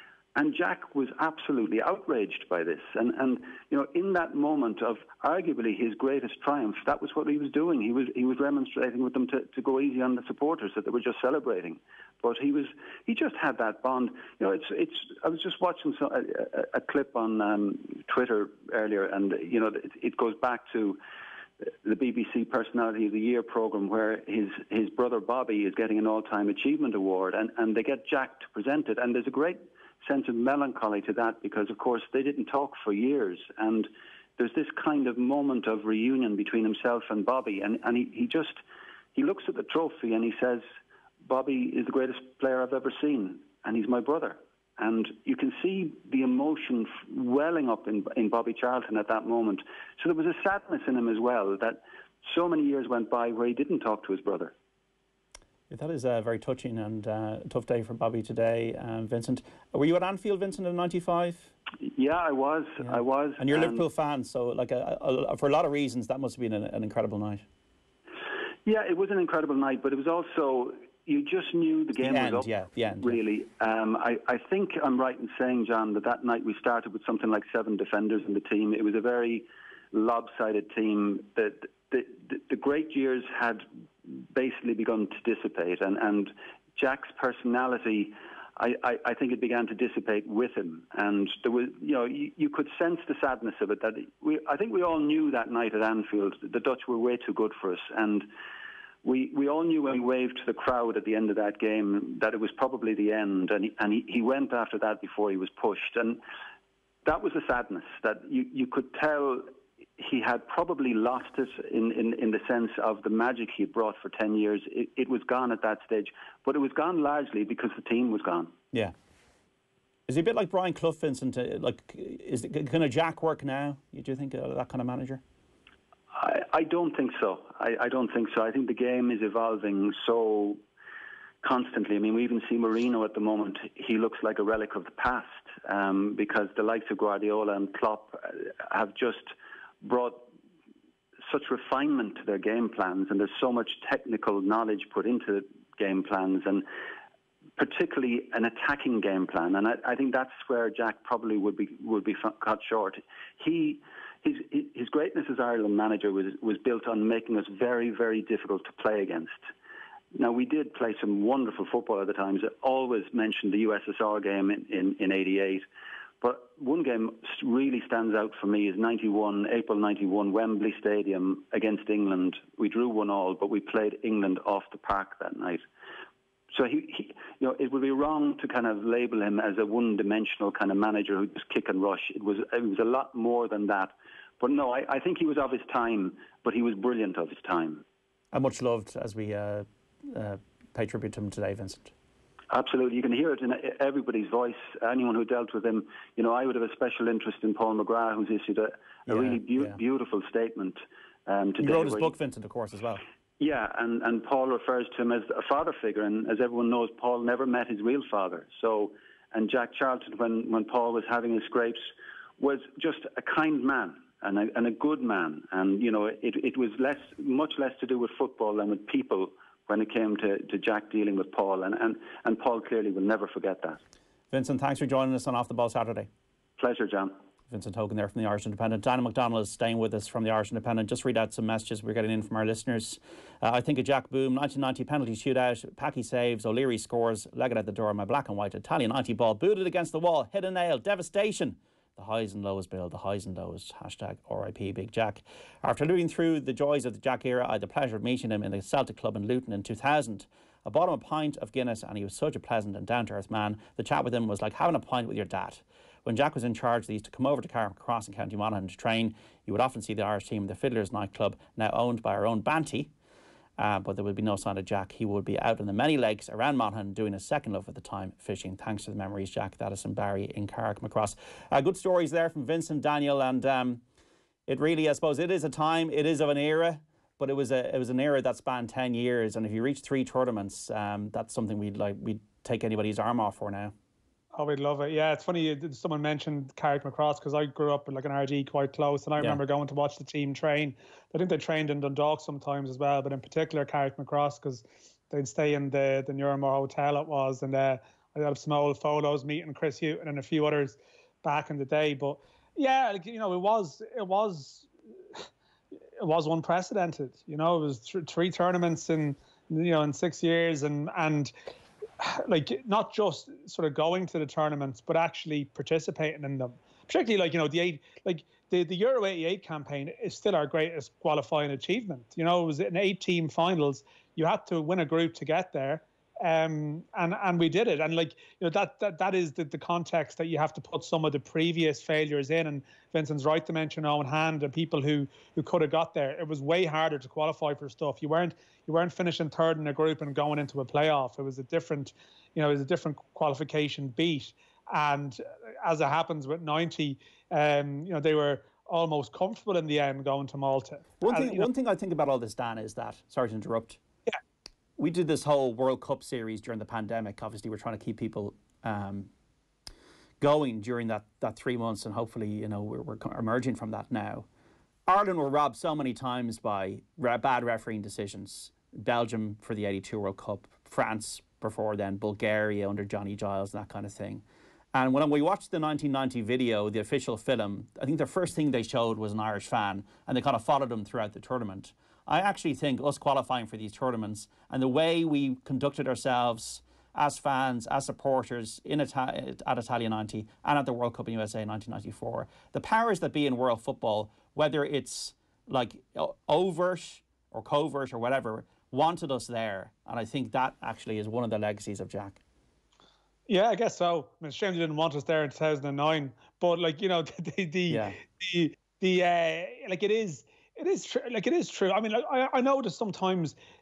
And Jack was absolutely outraged by this. And, and, you know, in that moment of arguably his greatest triumph, that was what he was doing. He was, he was remonstrating with them to, to go easy on the supporters, that they were just celebrating. But he was, he just had that bond. You know, it's, it's, I was just watching some, a, a, clip on um, Twitter earlier, and, you know, it, it goes back to the BBC Personality of the Year program, where his his brother Bobby is getting an all-time achievement award, and and they get Jack to present it, and there's a great sense of melancholy to that because, of course, they didn't talk for years. And there's this kind of moment of reunion between himself and Bobby. And, and he, he just, he looks at the trophy and he says, Bobby is the greatest player I've ever seen, and he's my brother. And you can see the emotion welling up in, in Bobby Charlton at that moment. So there was a sadness in him as well that so many years went by where he didn't talk to his brother. That is a very touching and uh, tough day for Bobby today, um, Vincent. Were you at Anfield, Vincent, in '95? Yeah, I was. Yeah. I was. And you're a Liverpool fan, so like a, a, for a lot of reasons, that must have been an, an, incredible night. Yeah, it was an incredible night, but it was also you just knew the game the end, was up. Yeah, the end. Really, yeah. um, I, I think I'm right in saying, John, that that night we started with something like seven defenders in the team. It was a very lopsided team. That the, the, the great years had basically begun to dissipate, and, and Jack's personality. I, I, I, think it began to dissipate with him, and there was, you know, you, you, could sense the sadness of it. That we, I think we all knew that night at Anfield, the Dutch were way too good for us, and we, we all knew when he waved to the crowd at the end of that game that it was probably the end, and he, and he, he went after that before he was pushed, and that was the sadness that you, you could tell he had probably lost it in, in, in the sense of the magic he had brought for 10 years. It, it was gone at that stage, but it was gone largely because the team was gone. Yeah. Is he a bit like Brian Clough, Vincent? Uh, like, is it, can a Jack work now? Do you think uh, that kind of manager? I, I don't think so. I, I don't think so. I think the game is evolving so constantly. I mean, we even see Mourinho at the moment. He looks like a relic of the past um, because the likes of Guardiola and Klopp uh, have just brought such refinement to their game plans, and there's so much technical knowledge put into game plans, and particularly an attacking game plan. And I, I think that's where Jack probably would be would be cut short. He. His, his greatness as Ireland manager was, was built on making us very, very difficult to play against. Now, we did play some wonderful football at the times. I always mentioned the USSR game in, in, in 88. One game really stands out for me is 91, April 91, Wembley Stadium against England. We drew one all, but we played England off the park that night. So he, he, you know, it would be wrong to kind of label him as a one-dimensional kind of manager who just kick and rush. It was, it was a lot more than that. But no, I, I think he was of his time, but he was brilliant of his time. And much loved as we uh, uh, pay tribute to him today, Vincent. Absolutely, you can hear it in everybody's voice. Anyone who dealt with him, you know, I would have a special interest in Paul McGrath, who's issued a, a yeah, really be- yeah. beautiful statement um, today. He wrote his book, Vincent, of course, as well. Yeah, and, and Paul refers to him as a father figure, and as everyone knows, Paul never met his real father. So, and Jack Charlton, when, when Paul was having his scrapes, was just a kind man and a, and a good man, and you know, it, it was less, much less to do with football than with people when it came to, to Jack dealing with Paul. And, and, and Paul clearly will never forget that. Vincent, thanks for joining us on Off the Ball Saturday. Pleasure, John. Vincent Hogan there from the Irish Independent. Daniel McDonnell is staying with us from the Irish Independent. Just read out some messages we're getting in from our listeners. Uh, I think a Jack Boom, 1990 penalty shootout, Packy saves, O'Leary scores, Leggett at the door, my black and white Italian 90 ball, booted against the wall, hit a nail, devastation the highs and lows, Bill, the highs and lows. Hashtag RIP Big Jack. After living through the joys of the Jack era, I had the pleasure of meeting him in the Celtic Club in Luton in 2000. I bought him a pint of Guinness and he was such a pleasant and down to earth man. The chat with him was like having a pint with your dad. When Jack was in charge, they used to come over to Carrickmacross in County Monaghan to train. You would often see the Irish team the Fiddlers nightclub, now owned by our own Banty. Uh, but there would be no sign of Jack. He would be out on the many lakes around Monaghan doing his second love at the time, fishing. Thanks to the memories, Jack. In Barry in Carrickmacross. Uh, good stories there from Vincent, Daniel, and um, it really, I suppose, it is a time, it is of an era, but it was a it was an era that spanned ten years. And if you reach three tournaments, um, that's something we'd like we'd take anybody's arm off for now. Oh, we'd love it. Yeah, it's funny. Someone mentioned Carrickmacross because I grew up like an RG quite close, and I yeah. remember going to watch the team train. I think they trained in Dundalk sometimes as well, but in particular Carrickmacross because they'd stay in the the Nuremore Hotel it was, and uh, I have some old photos meeting Chris Hughton and a few others back in the day. But yeah, like, you know, it was it was it was unprecedented. You know, it was th- three tournaments in you know in six years, and and like not just sort of going to the tournaments, but actually participating in them. Particularly like you know the eight like the the Euro '88 campaign is still our greatest qualifying achievement. You know, it was an eight-team finals. You had to win a group to get there, um, and and we did it. And like you know that that that is the, the context that you have to put some of the previous failures in. And Vincent's right to mention Eoin Hand and people who who could have got there. It was way harder to qualify for stuff. You weren't you weren't finishing third in a group and going into a playoff. It was a different, you know, it was a different qualification beat. And as it happens with 90, um, you know, they were almost comfortable in the end going to Malta. One thing, one thing I think about all this, Dan, is that sorry to interrupt we did this whole World Cup series during the pandemic. Obviously, we're trying to keep people um, going during that, that three months, and hopefully, you know, we're, we're emerging from that now. Ireland were robbed so many times by re- bad refereeing decisions. Belgium for the 82 World Cup, France before then, Bulgaria under Johnny Giles, and that kind of thing. And when we watched the 1990 video, the official film, I think the first thing they showed was an Irish fan, and they kind of followed him throughout the tournament. I actually think us qualifying for these tournaments and the way we conducted ourselves as fans, as supporters in Ita- at Italia 90 and at the World Cup in USA in 1994, the powers that be in world football, whether it's like overt or covert or whatever, wanted us there. And I think that actually is one of the legacies of Jack. Yeah, I guess so. I mean, it's shame they didn't want us there in 2009. But like, you know, the, the, yeah. the, the, uh, like it is, it is true. Like it is true. I mean, I, I know that sometimes